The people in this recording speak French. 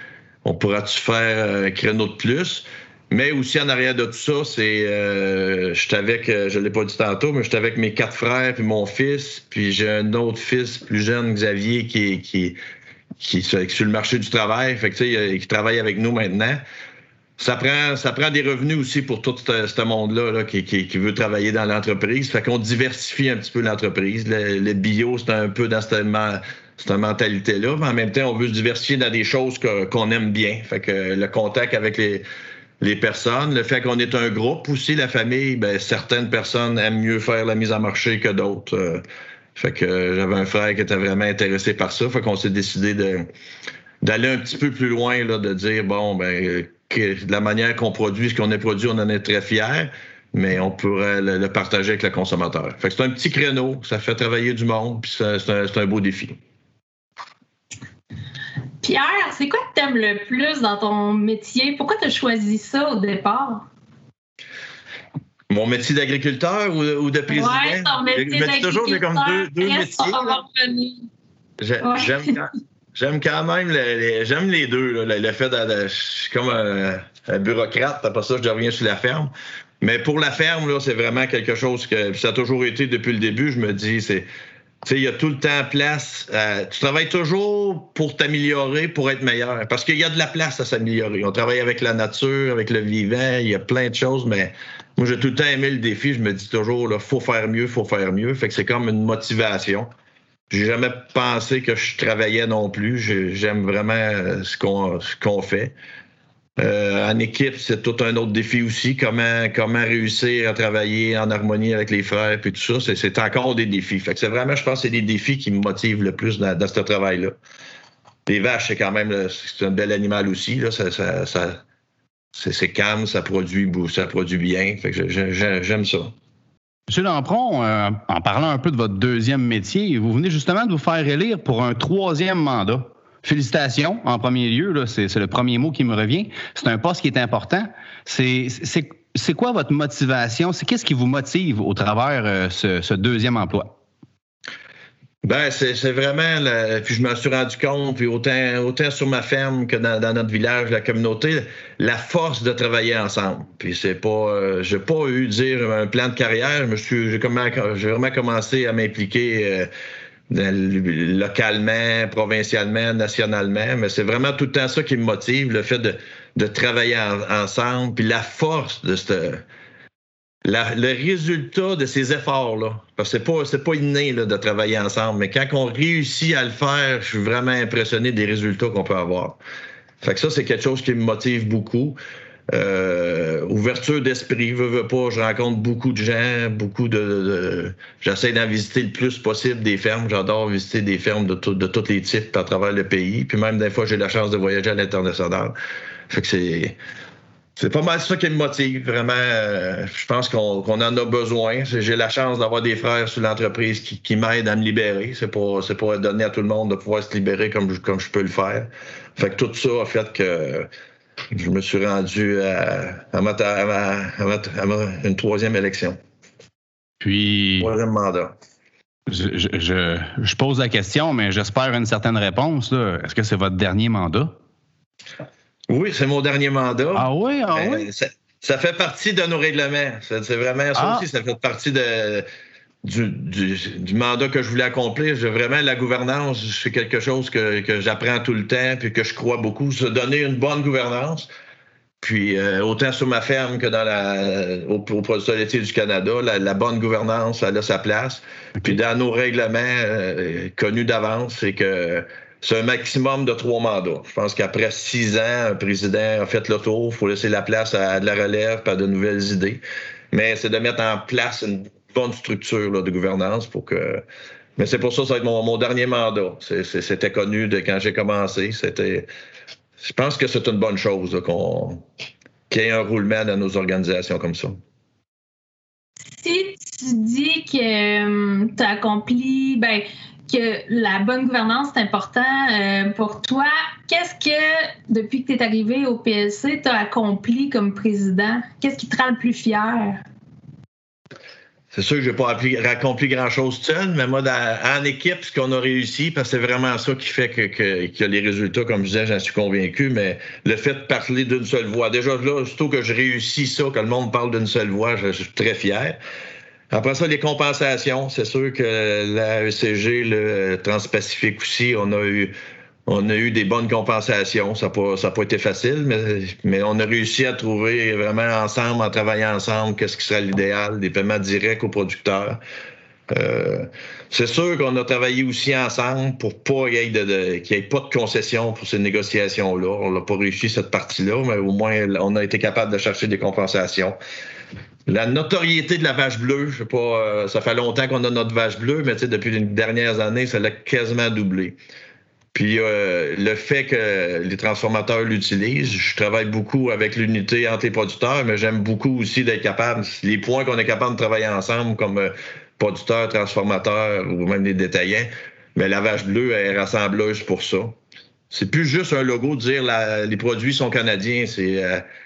on pourra-tu faire un créneau de plus? Mais aussi en arrière de tout ça, c'est euh, je suis avec, euh, je l'ai pas dit tantôt, mais j'étais avec mes quatre frères puis mon fils, puis j'ai un autre fils plus jeune, Xavier, qui qui qui, est sur le marché du travail, fait que, qui travaille avec nous maintenant. Ça prend, ça prend des revenus aussi pour tout ce, monde-là là, qui, qui, qui, veut travailler dans l'entreprise. Fait qu'on diversifie un petit peu l'entreprise. Le, bio, c'est un peu dans cette, cette mentalité-là, mais en même temps, on veut se diversifier dans des choses qu'on aime bien. Fait que le contact avec les, les personnes. Le fait qu'on est un groupe aussi, la famille, ben, certaines personnes aiment mieux faire la mise en marché que d'autres. Euh, Fait que j'avais un frère qui était vraiment intéressé par ça. Fait qu'on s'est décidé d'aller un petit peu plus loin, là, de dire bon, ben, de la manière qu'on produit ce qu'on a produit, on en est très fiers, mais on pourrait le, partager avec le consommateur. Que c'est un petit créneau, ça fait travailler du monde, puis c'est un, un beau défi. Pierre, c'est quoi que tu aimes le plus dans ton métier? Pourquoi tu as choisi ça au départ? Mon métier d'agriculteur ou, de président? Oui, ton métier d'agriculteur. toujours, j'ai comme deux, deux métiers. J'aime quand même les, j'aime les deux. le, fait de, je suis comme un, bureaucrate, après ça, je reviens sur la ferme. Mais pour la ferme, là, c'est vraiment quelque chose que ça a toujours été depuis le début. Je me dis, c'est il y a tout le temps place. Euh, tu travailles toujours pour t'améliorer, pour être meilleur. Parce qu'il y a de la place à s'améliorer. On travaille avec la nature, avec le vivant, il y a plein de choses, mais moi, j'ai tout le temps aimé le défi. Je me dis toujours, il faut faire mieux, faut faire mieux. Fait que c'est comme une motivation. J'ai jamais pensé que je travaillais non plus. J'aime vraiment euh, ce qu'on fait. Euh, en équipe, c'est tout un autre défi aussi. Comment, réussir à travailler en harmonie avec les frères puis tout ça, c'est encore des défis. Fait que c'est vraiment, je pense, c'est des défis qui me motivent le plus dans, ce travail-là. Les vaches, c'est quand même c'est un bel animal aussi. Ça, c'est calme, ça produit, ça produit bien. Fait que j'aime ça. Monsieur Lampron, euh, en parlant un peu de votre deuxième métier, vous venez justement de vous faire élire pour un troisième mandat. Félicitations, en premier lieu, c'est le premier mot qui me revient. C'est un poste qui est important. C'est quoi votre motivation? C'est qu'est-ce qui vous motive au travers euh, ce deuxième emploi? Ben, c'est vraiment. puis je me suis rendu compte, puis autant, sur ma ferme que dans, notre village, la communauté, la force de travailler ensemble. Puis c'est pas. Euh, j'ai pas eu dire un plan de carrière. Je me suis, j'ai, vraiment commencé à m'impliquer. Euh, localement, provincialement, nationalement, mais c'est vraiment tout le temps ça qui me motive, le fait de, travailler ensemble, puis la force de cette, le résultat de ces efforts-là, parce que c'est pas, pas inné de travailler ensemble, mais quand on réussit à le faire, je suis vraiment impressionné des résultats qu'on peut avoir. Fait que ça, c'est quelque chose qui me motive beaucoup. Euh, ouverture d'esprit, veux, veux pas, je rencontre beaucoup de gens, beaucoup de, j'essaie d'en visiter le plus possible des fermes. J'adore visiter des fermes de, de tous les types à travers le pays. Puis même des fois, j'ai la chance de voyager à l'international. Fait que c'est c'est pas mal ça qui me motive, vraiment. Euh, je pense qu'on en a besoin. J'ai la chance d'avoir des frères sur l'entreprise qui, m'aident à me libérer. C'est pas, pas donné à tout le monde de pouvoir se libérer comme comme je peux le faire. Fait que tout ça a fait que je me suis rendu à, une troisième élection. Puis. Troisième mandat. Je, je, je, pose la question, mais j'espère une certaine réponse. Est-ce que c'est votre dernier mandat? Oui, c'est mon dernier mandat. Ah oui, ah euh, oui? Ça, fait partie de nos règlements. C'est vraiment ça ah. aussi, ça fait partie de, du, mandat que je voulais accomplir. Vraiment, la gouvernance, c'est quelque chose que, j'apprends tout le temps puis que je crois beaucoup. Se donner une bonne gouvernance. Puis euh, autant sur ma ferme que dans la, au, au laitier du Canada, la, bonne gouvernance, elle a sa place. Puis dans nos règlements euh, connus d'avance, c'est que c'est un maximum de trois mandats. Je pense qu'après six ans, un président a fait le tour. Il faut laisser la place à de la relève, pas de nouvelles idées. Mais c'est de mettre en place une structure de gouvernance pour que. Mais c'est pour ça que ça va être mon, dernier mandat. C'était connu de quand j'ai commencé. C'était. Je pense que c'est une bonne chose qu'on qu'il y ait un roulement dans nos organisations comme ça. Si tu dis que euh, tu as accompli, ben, que la bonne gouvernance est important euh, pour toi. Qu'est-ce que, depuis que tu es arrivé au PLC, tu as accompli comme président? Qu'est-ce qui te rend le plus fier? C'est sûr que je n'ai pas accompli grand-chose seul, mais moi, en équipe, ce qu'on a réussi, parce que c'est vraiment ça qui fait que, y a les résultats, comme je disais, j'en suis convaincu, mais le fait de parler d'une seule voix. Déjà, là, surtout que je réussis ça, que le monde parle d'une seule voix, je suis très fier. Après ça, les compensations, c'est sûr que la ECG, le Transpacifique aussi, on a eu on a eu des bonnes compensations. Ça n'a pas, été facile, mais, on a réussi à trouver vraiment ensemble, en travaillant ensemble, qu'est-ce qui serait l'idéal, des paiements directs aux producteurs. Euh, c'est sûr qu'on a travaillé aussi ensemble pour pas qu'il n'y ait, pas de concessions pour ces négociations-là. On n'a pas réussi cette partie-là, mais au moins on a été capable de chercher des compensations. la notoriété de la vache bleue, je sais pas, euh, ça fait longtemps qu'on a notre vache bleue, mais depuis les dernières années, ça l'a quasiment doublé. Puis euh, le fait que les transformateurs l'utilisent, je travaille beaucoup avec l'unité entre les producteurs, mais j'aime beaucoup aussi d'être capable, les points qu'on est capable de travailler ensemble comme euh, producteurs, transformateurs ou même les détaillants, mais la vache bleue est rassembleuse pour ça. C'est plus juste un logo de dire les produits sont canadiens, c'est